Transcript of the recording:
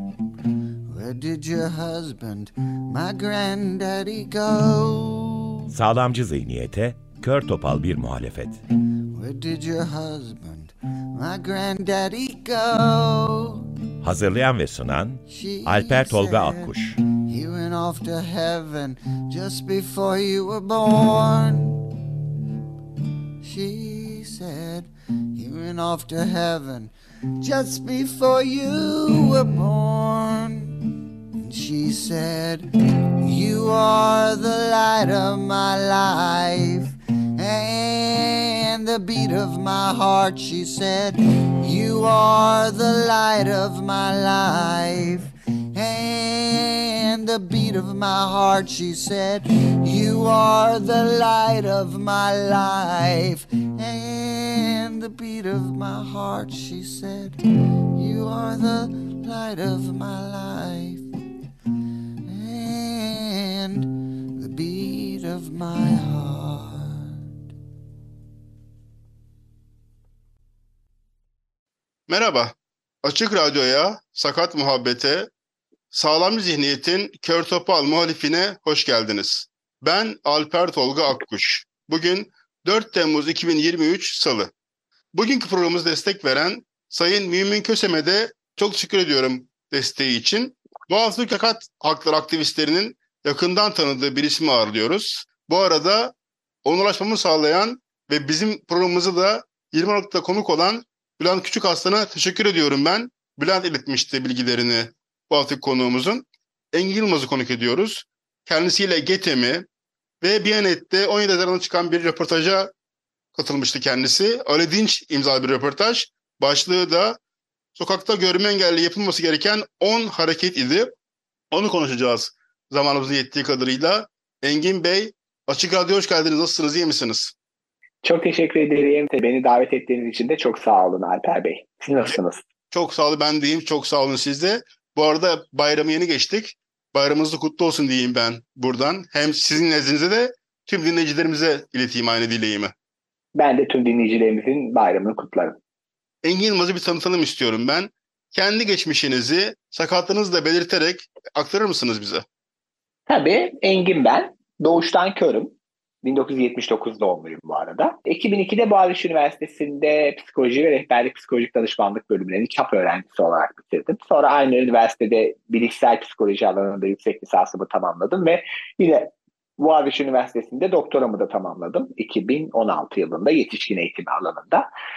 Where did your husband, my granddaddy, go? Sağlamcı zihniyete kör topal bir muhalefet. Where did your husband, my granddaddy, go? Hazırlayan ve sunan She Alper Tolga Akkuş. He went off to heaven just before you were born. She said went off to heaven just before you were born. And she said, You are the light of my life and the beat of my heart. She said, You are the light of my life and the beat of my heart. She said, You are the light of my life and the beat of my heart. She said, You are the light of my life and the beat of my heart. Merhaba. Açık Radyo'ya, Sakat Muhabbete, Sağlam Zihniyetin Kör Topal muhalifine hoş geldiniz. Ben Alper Tolga Akkuş. Bugün 4 Temmuz 2023 Salı. Bugünkü programımıza destek veren Sayın Mümin Kösem'e de çok teşekkür ediyorum desteği için. Bu hafta Sakat Hakları aktivistlerinin yakından tanıdığı bir ismi ağırlıyoruz. Bu arada ona ulaşmamı sağlayan ve bizim programımızı da 20 Aralık'ta konuk olan Bülent Küçük Aslan'a teşekkür ediyorum ben. Bülent iletmişti bilgilerini bu haftaki konuğumuzun. Engin Yılmaz'ı konuk ediyoruz. Kendisiyle GETEM'i ve Biyanet'te 17 Haziran'da çıkan bir röportaja katılmıştı kendisi. Ali Dinç imzalı bir röportaj. Başlığı da sokakta görme engelli yapılması gereken 10 hareket idi. Onu konuşacağız zamanımızın yettiği kadarıyla. Engin Bey, Açık Radyo hoş geldiniz. Nasılsınız, iyi misiniz? Çok teşekkür ederim. Beni davet ettiğiniz için de çok sağ olun Alper Bey. Siz nasılsınız? Çok sağ olun, ben diyeyim. Çok sağ olun siz de. Bu arada bayramı yeni geçtik. Bayramınız kutlu olsun diyeyim ben buradan. Hem sizin nezdinize de tüm dinleyicilerimize ileteyim aynı dileğimi. Ben de tüm dinleyicilerimizin bayramını kutlarım. Engin Yılmaz'ı bir tanıtalım istiyorum ben. Kendi geçmişinizi sakatlığınızı da belirterek aktarır mısınız bize? Tabii Engin ben. Doğuştan körüm. 1979 doğumluyum bu arada. 2002'de Boğaziçi Üniversitesi'nde psikoloji ve rehberlik psikolojik danışmanlık bölümlerini çap öğrencisi olarak bitirdim. Sonra aynı üniversitede bilişsel psikoloji alanında yüksek lisansımı tamamladım ve yine Boğaziçi Üniversitesi'nde doktoramı da tamamladım 2016 yılında yetişkin eğitimi alanında.